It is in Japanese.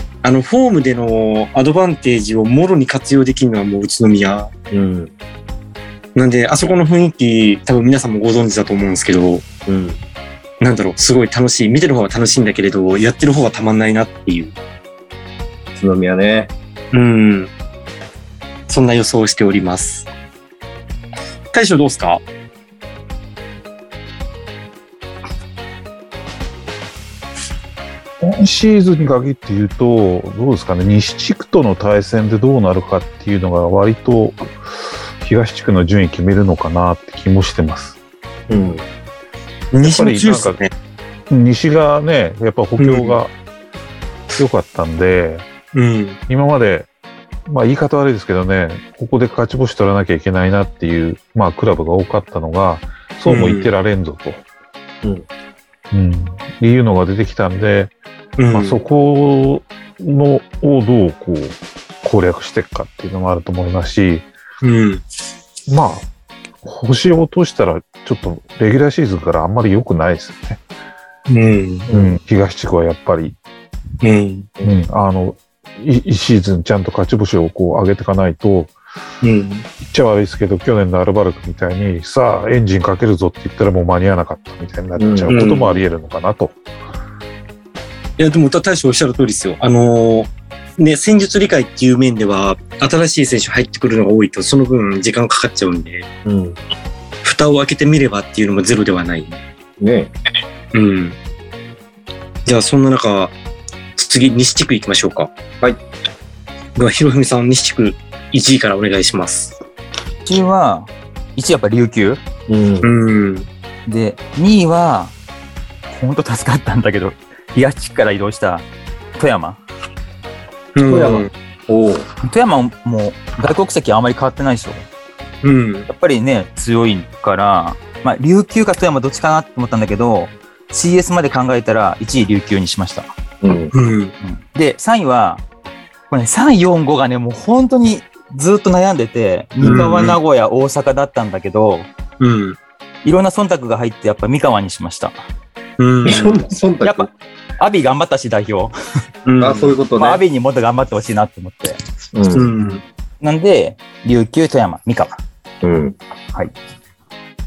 あの、フォームでのアドバンテージをもろに活用できるのはもう宇都宮。うん。なんで、あそこの雰囲気、多分皆さんもご存知だと思うんですけど、うん。なんだろう、すごい楽しい。見てる方は楽しいんだけれど、やってる方はたまんないなっていう。宇都宮ね。うん。そんな予想をしております。大将どうですか今シーズンに限って言うと、どうですかね、西地区との対戦でどうなるかっていうのが、割と東地区の順位決めるのかなって気もしてます。うん。西の中枢ね。西がね、やっぱ補強が強かったんで、うん。今まで、まあ、言い方悪いですけどね、ここで勝ち星取らなきゃいけないなっていう、まあ、クラブが多かったのが、そうも言ってられんぞと。うんうんいうのが出てきたんで、うん。まあ、そこのをどうこう攻略していくかっていうのもあると思いますし、うん。まあ、星を落としたら、ちょっとレギュラーシーズンからあんまり良くないですよね。うん。うん、東地区はやっぱり、うん。うん、あの、1シーズンちゃんと勝ち星をこう上げていかないと、うん。言っちゃ悪いですけど、去年のアルバルクみたいに、さあ、エンジンかけるぞって言ったらもう間に合わなかったみたいになっちゃうこともあり得るのかなと。いや、でも大将おっしゃる通りですよ。あのーね、戦術理解っていう面では、新しい選手入ってくるのが多いと、その分時間かかっちゃうんで、うん。蓋を開けてみればっていうのもゼロではない。ねうん。じゃあ、そんな中、次、西地区行きましょうか。はい。では、ひろふみさん、西地区1位からお願いします。うちは、1位やっぱ琉球。うん。うん。で、2位は、ほんと助かったんだけど、東地区から移動した富山。富山。おお。富山も外国籍あまり変わってないでしょ。うん。やっぱりね、強いから、まあ、琉球か富山どっちかなって思ったんだけど、CS まで考えたら1位琉球にしました。うん。うん。うんで、3位は、これね、3、4、5がね、もう本当にずっと悩んでて、三河、名古屋、大阪だったんだけど、うん。いろんな忖度が入って、やっぱ三河にしました。うん。そんな忖度やっぱ、アビ頑張ったし、代表。うんあ、そういうことね。まあ、アビにもっと頑張ってほしいなって思って。う。うんん。なんで、琉球、富山、三河。うん。